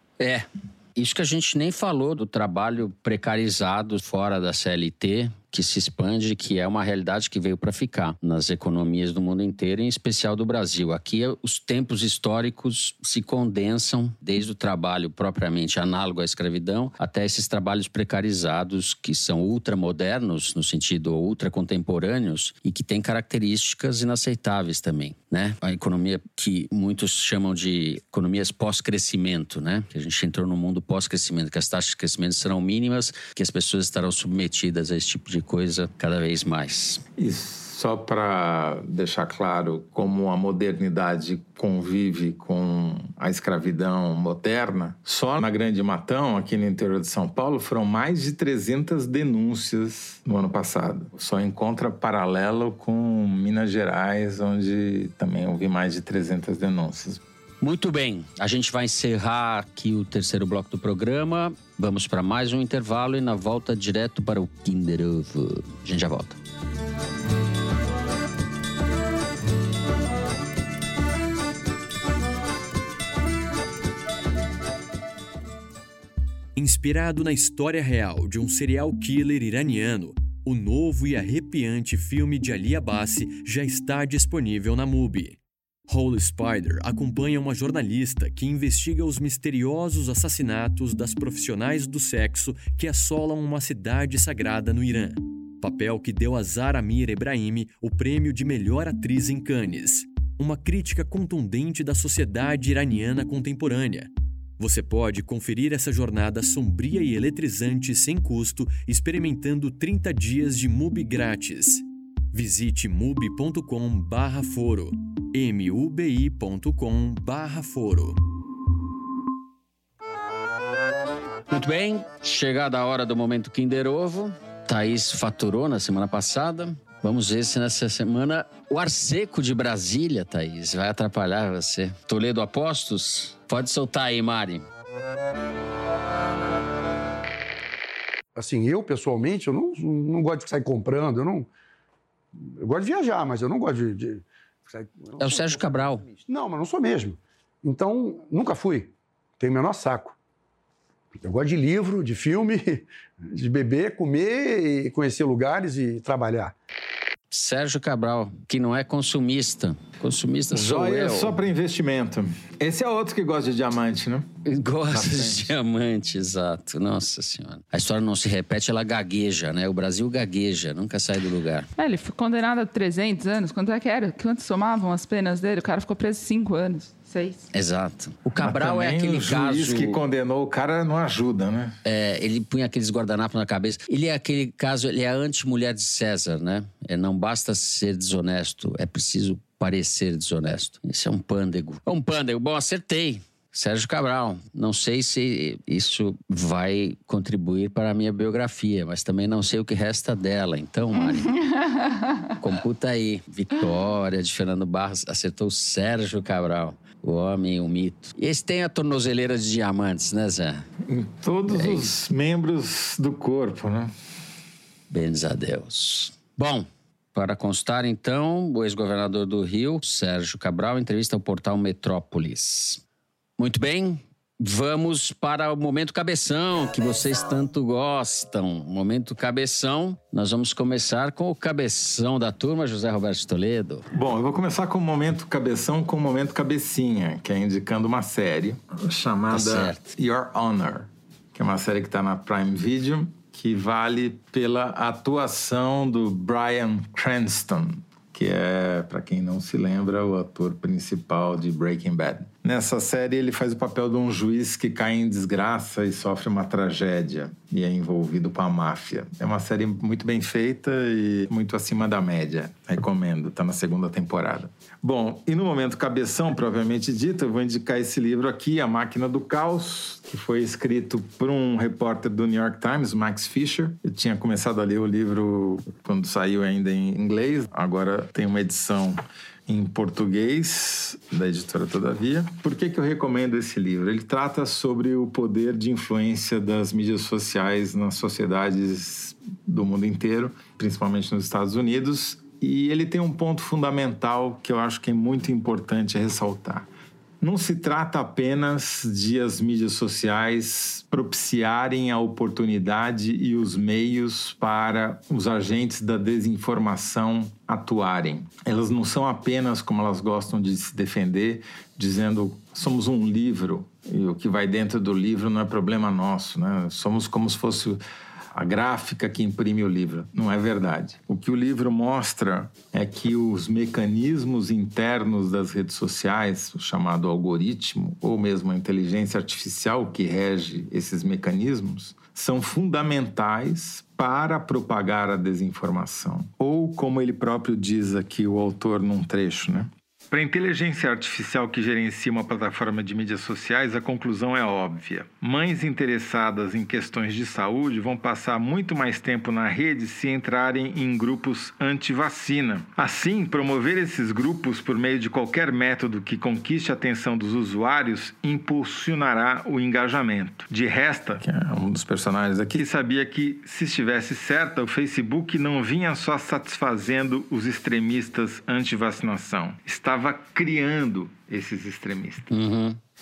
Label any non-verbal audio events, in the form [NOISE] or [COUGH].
É. Isso que a gente nem falou do trabalho precarizado fora da CLT, que se expande, que é uma realidade que veio para ficar nas economias do mundo inteiro, em especial do Brasil. Aqui, os tempos históricos se condensam desde o trabalho propriamente análogo à escravidão até esses trabalhos precarizados que são ultramodernos, no sentido ultracontemporâneos, e que têm características inaceitáveis também. Né? A economia que muitos chamam de economias pós-crescimento, né? que a gente entrou no mundo pós-crescimento, que as taxas de crescimento serão mínimas, que as pessoas estarão submetidas a esse tipo de coisa cada vez mais. E só para deixar claro como a modernidade convive com a escravidão moderna, só na Grande Matão, aqui no interior de São Paulo, foram mais de 300 denúncias no ano passado. Só encontra paralelo com Minas Gerais, onde também houve mais de 300 denúncias. Muito bem, a gente vai encerrar aqui o terceiro bloco do programa. Vamos para mais um intervalo e na volta direto para o Kinder Ovo. A gente já volta. Inspirado na história real de um serial killer iraniano, o novo e arrepiante filme de Ali Abassi já está disponível na MUBI. Holy Spider acompanha uma jornalista que investiga os misteriosos assassinatos das profissionais do sexo que assolam uma cidade sagrada no Irã. Papel que deu a Zara Amir Ebrahimi o prêmio de melhor atriz em Cannes. Uma crítica contundente da sociedade iraniana contemporânea. Você pode conferir essa jornada sombria e eletrizante sem custo, experimentando 30 dias de MUBI grátis. Visite mubi.com/foro. mubi.com/foro. Muito bem, chegada a hora do momento Kinder Ovo. Thaís faturou na semana passada. Vamos ver se nessa semana o ar seco de Brasília, Thaís, vai atrapalhar você. Toledo Apostos? Pode soltar aí, Mari. Assim, eu pessoalmente, eu não, não gosto de sair comprando, eu não. Eu gosto de viajar, mas eu não gosto de. de não É o Sérgio Cabral. Não, mas não sou mesmo. Então, nunca fui. Tenho o menor saco. Eu gosto de livro, de filme, [LAUGHS] de beber, comer, e conhecer lugares e trabalhar. Sérgio Cabral, que não é consumista. Consumista sou Joia eu. só para investimento. Esse é outro que gosta de diamante, né? Gosta de diamante, exato. Nossa Senhora. A história não se repete, ela gagueja, né? O Brasil gagueja, nunca sai do lugar. É, ele foi condenado a 300 anos. Quanto é que era? Quanto somavam as penas dele? O cara ficou preso 5 anos. 6. Exato. O Cabral é aquele o juiz caso. que condenou o cara não ajuda, né? É, ele punha aqueles guardanapos na cabeça. Ele é aquele caso, ele é a anti-mulher de César, né? É, não basta ser desonesto, é preciso parecer desonesto. Esse é um pândego. É um pândego. Bom, acertei. Sérgio Cabral. Não sei se isso vai contribuir para a minha biografia, mas também não sei o que resta dela. Então, Mari, [LAUGHS] computa aí. Vitória de Fernando Barros acertou Sérgio Cabral. O homem, o mito. E esse tem a tornozeleira de diamantes, né, Zé? Em todos os membros do corpo, né? Bens a Deus. Bom, para constar, então, o ex-governador do Rio, Sérgio Cabral, entrevista ao portal Metrópolis. Muito bem, vamos para o momento cabeção, que vocês tanto gostam. Momento cabeção. Nós vamos começar com o cabeção da turma, José Roberto Toledo. Bom, eu vou começar com o momento cabeção com o momento cabecinha, que é indicando uma série chamada Tá. Your Honor, que é uma série que está na Prime Video, que vale pela atuação do Brian Cranston, que é, para quem não se lembra, o ator principal de Breaking Bad. Nessa série, ele faz o papel de um juiz que cai em desgraça e sofre uma tragédia e é envolvido com a máfia. É uma série muito bem feita e muito acima da média. Recomendo, está na segunda temporada. Bom, e no momento cabeção, propriamente dito, eu vou indicar esse livro aqui, A Máquina do Caos, que foi escrito por um repórter do New York Times, Max Fisher. Eu tinha começado a ler o livro quando saiu ainda em inglês, agora tem uma edição em português, da editora Todavia. Por que, que eu recomendo esse livro? Ele trata sobre o poder de influência das mídias sociais nas sociedades do mundo inteiro, principalmente nos Estados Unidos. E ele tem um ponto fundamental que eu acho que é muito importante ressaltar. Não se trata apenas de as mídias sociais propiciarem a oportunidade e os meios para os agentes da desinformação atuarem. Elas não são apenas, como elas gostam de se defender, dizendo somos um livro e o que vai dentro do livro não é problema nosso, né? Somos como se fosse a gráfica que imprime o livro. Não é verdade. O que o livro mostra é que os mecanismos internos das redes sociais, o chamado algoritmo, ou mesmo a inteligência artificial que rege esses mecanismos, são fundamentais para propagar a desinformação. Ou, como ele próprio diz aqui, o autor num trecho, né? Para a inteligência artificial que gerencia uma plataforma de mídias sociais, a conclusão é óbvia. Mães interessadas em questões de saúde vão passar muito mais tempo na rede se entrarem em grupos anti-vacina. Assim, promover esses grupos por meio de qualquer método que conquiste a atenção dos usuários impulsionará o engajamento. De resta, que é um dos personagens aqui, sabia que se estivesse certa, o Facebook não vinha só satisfazendo os extremistas anti-vacinação, estava criando esses extremistas. Uhum.